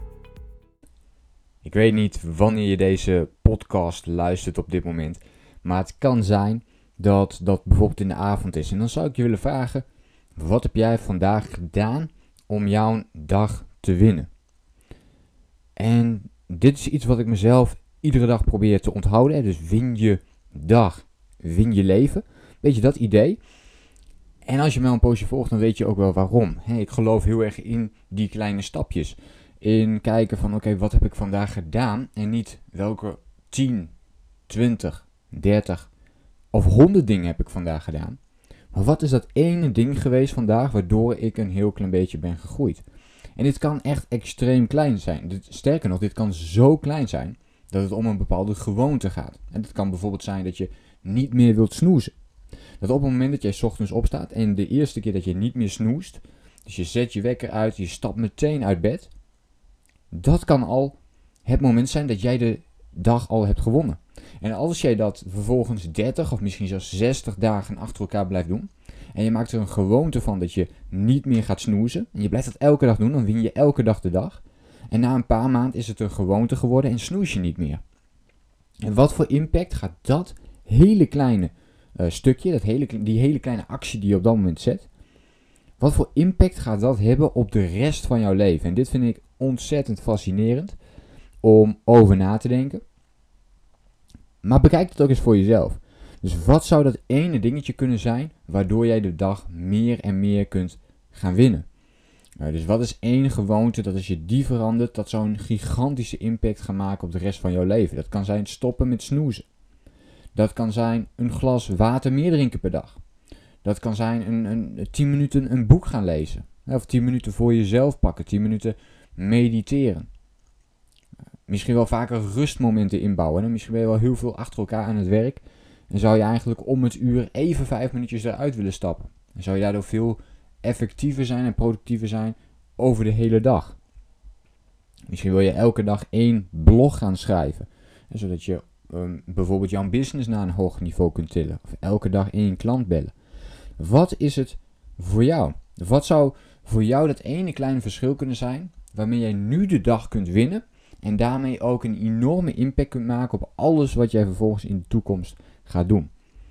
Ik weet niet wanneer je deze podcast luistert op dit moment, maar het kan zijn dat dat bijvoorbeeld in de avond is. En dan zou ik je willen vragen: wat heb jij vandaag gedaan om jouw dag te winnen? En dit is iets wat ik mezelf iedere dag probeer te onthouden. Dus win je dag, win je leven. Weet je dat idee? En als je mij een poosje volgt, dan weet je ook wel waarom. ik geloof heel erg in die kleine stapjes. In kijken van oké, wat heb ik vandaag gedaan? En niet welke 10, 20, 30 of 100 dingen heb ik vandaag gedaan. Maar wat is dat ene ding geweest vandaag waardoor ik een heel klein beetje ben gegroeid? En dit kan echt extreem klein zijn. Sterker nog, dit kan zo klein zijn dat het om een bepaalde gewoonte gaat. En het kan bijvoorbeeld zijn dat je niet meer wilt snoezen. Dat op het moment dat jij ochtends opstaat en de eerste keer dat je niet meer snoest, dus je zet je wekker uit, je stapt meteen uit bed, dat kan al het moment zijn dat jij de dag al hebt gewonnen. En als jij dat vervolgens 30 of misschien zelfs 60 dagen achter elkaar blijft doen, en je maakt er een gewoonte van dat je niet meer gaat snoezen. En je blijft dat elke dag doen, dan win je elke dag de dag. En na een paar maanden is het een gewoonte geworden en snoes je niet meer. En wat voor impact gaat dat hele kleine uh, stukje, dat hele, die hele kleine actie die je op dat moment zet, wat voor impact gaat dat hebben op de rest van jouw leven? En dit vind ik ontzettend fascinerend om over na te denken. Maar bekijk het ook eens voor jezelf. Dus wat zou dat ene dingetje kunnen zijn waardoor jij de dag meer en meer kunt gaan winnen? Dus wat is één gewoonte dat als je die verandert, dat zou een gigantische impact gaan maken op de rest van jouw leven? Dat kan zijn stoppen met snoezen. Dat kan zijn een glas water meer drinken per dag. Dat kan zijn een, een, 10 minuten een boek gaan lezen. Of 10 minuten voor jezelf pakken, 10 minuten mediteren. Misschien wel vaker rustmomenten inbouwen. Misschien ben je wel heel veel achter elkaar aan het werk. En zou je eigenlijk om het uur even vijf minuutjes eruit willen stappen. En zou je daardoor veel effectiever zijn en productiever zijn over de hele dag. Misschien wil je elke dag één blog gaan schrijven. Zodat je um, bijvoorbeeld jouw business naar een hoog niveau kunt tillen. Of elke dag één klant bellen. Wat is het voor jou? Wat zou voor jou dat ene kleine verschil kunnen zijn waarmee jij nu de dag kunt winnen en daarmee ook een enorme impact kunt maken op alles wat jij vervolgens in de toekomst gaat doen.